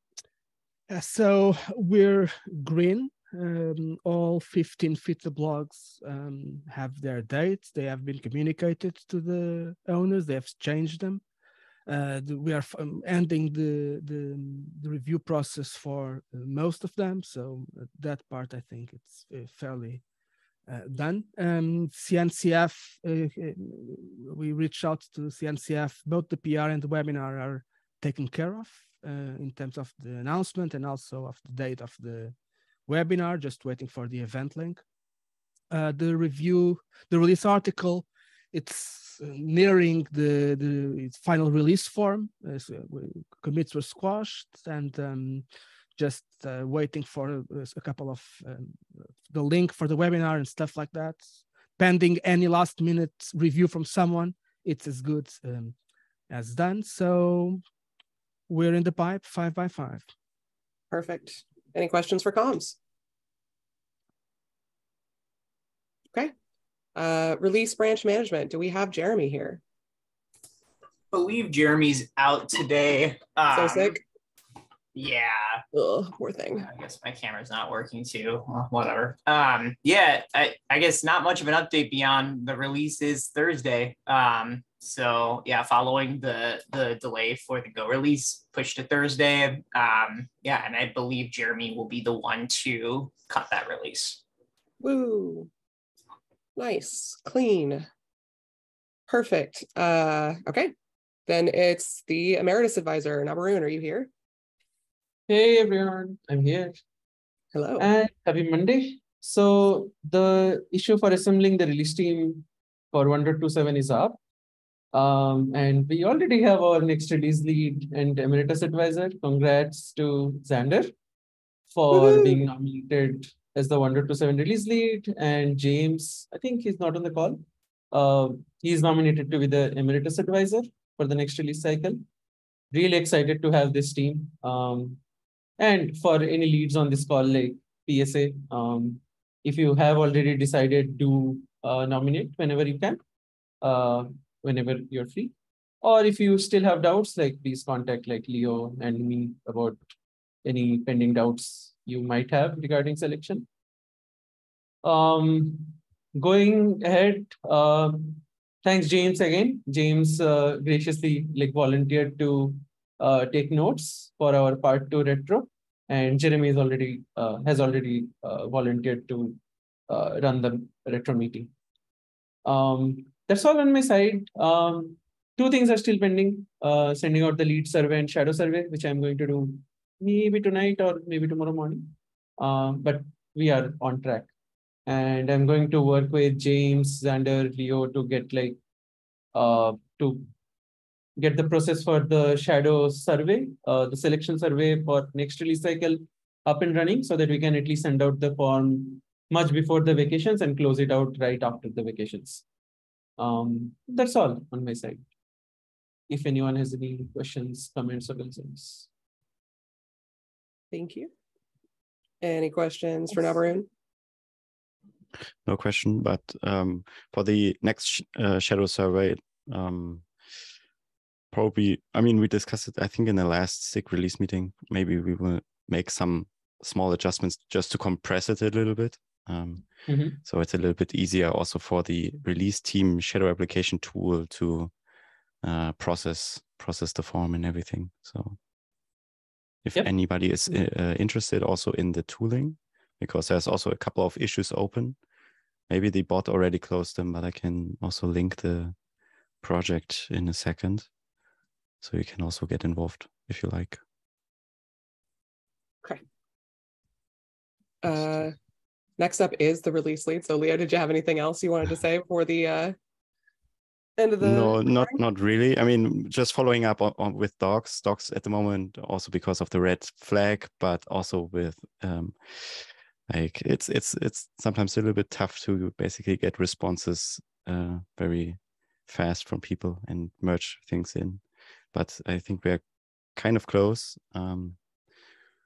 So we're green. Um, all 15 feature blogs um, have their dates. They have been communicated to the owners. They have changed them. Uh, we are um, ending the, the the review process for most of them. So uh, that part, I think, it's uh, fairly uh, done. Um, CNCF, uh, uh, we reached out to CNCF. Both the PR and the webinar are taken care of uh, in terms of the announcement and also of the date of the webinar, just waiting for the event link. Uh, the review, the release article, it's nearing the, the final release form. Uh, commits were squashed and um, just uh, waiting for uh, a couple of um, the link for the webinar and stuff like that. Pending any last minute review from someone, it's as good um, as done. So we're in the pipe five by five. Perfect. Any questions for comms? Okay. Uh, release branch management. Do we have Jeremy here? believe Jeremy's out today. Um, so sick. Yeah. Ugh, poor thing. I guess my camera's not working too. Well, whatever. Um, yeah, I, I guess not much of an update beyond the release is Thursday. Um, so yeah, following the the delay for the Go release pushed to Thursday. Um, yeah, and I believe Jeremy will be the one to cut that release. Woo. Nice, clean. Perfect. Uh, okay. Then it's the emeritus advisor. Nabarun, are you here? Hey everyone, I'm here. Hello. And happy Monday. So the issue for assembling the release team for 1.27 is up. Um, and we already have our next release lead and emeritus advisor. Congrats to Xander for being nominated as the 1.27 release lead. And James, I think he's not on the call. Uh, he's nominated to be the emeritus advisor for the next release cycle. Really excited to have this team. Um, and for any leads on this call, like PSA, um, if you have already decided to uh, nominate whenever you can, uh, whenever you're free. Or if you still have doubts, like please contact like Leo and me about any pending doubts you might have regarding selection. Um, going ahead, uh, thanks James again. James uh, graciously like volunteered to uh, take notes for our part two retro, and Jeremy is already uh, has already uh, volunteered to uh, run the retro meeting. Um, that's all on my side. Um, two things are still pending: uh, sending out the lead survey and shadow survey, which I'm going to do maybe tonight or maybe tomorrow morning. Um, but we are on track, and I'm going to work with James, Xander, Leo to get like to get the process for the shadow survey, uh, the selection survey for next release cycle up and running so that we can at least send out the form much before the vacations and close it out right after the vacations. Um, that's all on my side. If anyone has any questions, comments, or concerns. Thank you. Any questions for Nabarun? No question, but um, for the next sh uh, shadow survey, um, probably, I mean, we discussed it, I think, in the last SIG release meeting. Maybe we will make some small adjustments just to compress it a little bit. Um, mm -hmm. So it's a little bit easier also for the release team shadow application tool to uh, process process the form and everything. So if yep. anybody is uh, interested also in the tooling, because there's also a couple of issues open. Maybe the bot already closed them, but I can also link the project in a second. So you can also get involved if you like. Okay. Uh, next up is the release lead. So Leo, did you have anything else you wanted to say for the uh, end of the? No, not not really. I mean, just following up on, on, with docs. Docs at the moment also because of the red flag, but also with um, like it's it's it's sometimes a little bit tough to basically get responses uh, very fast from people and merge things in but I think we're kind of close. Um,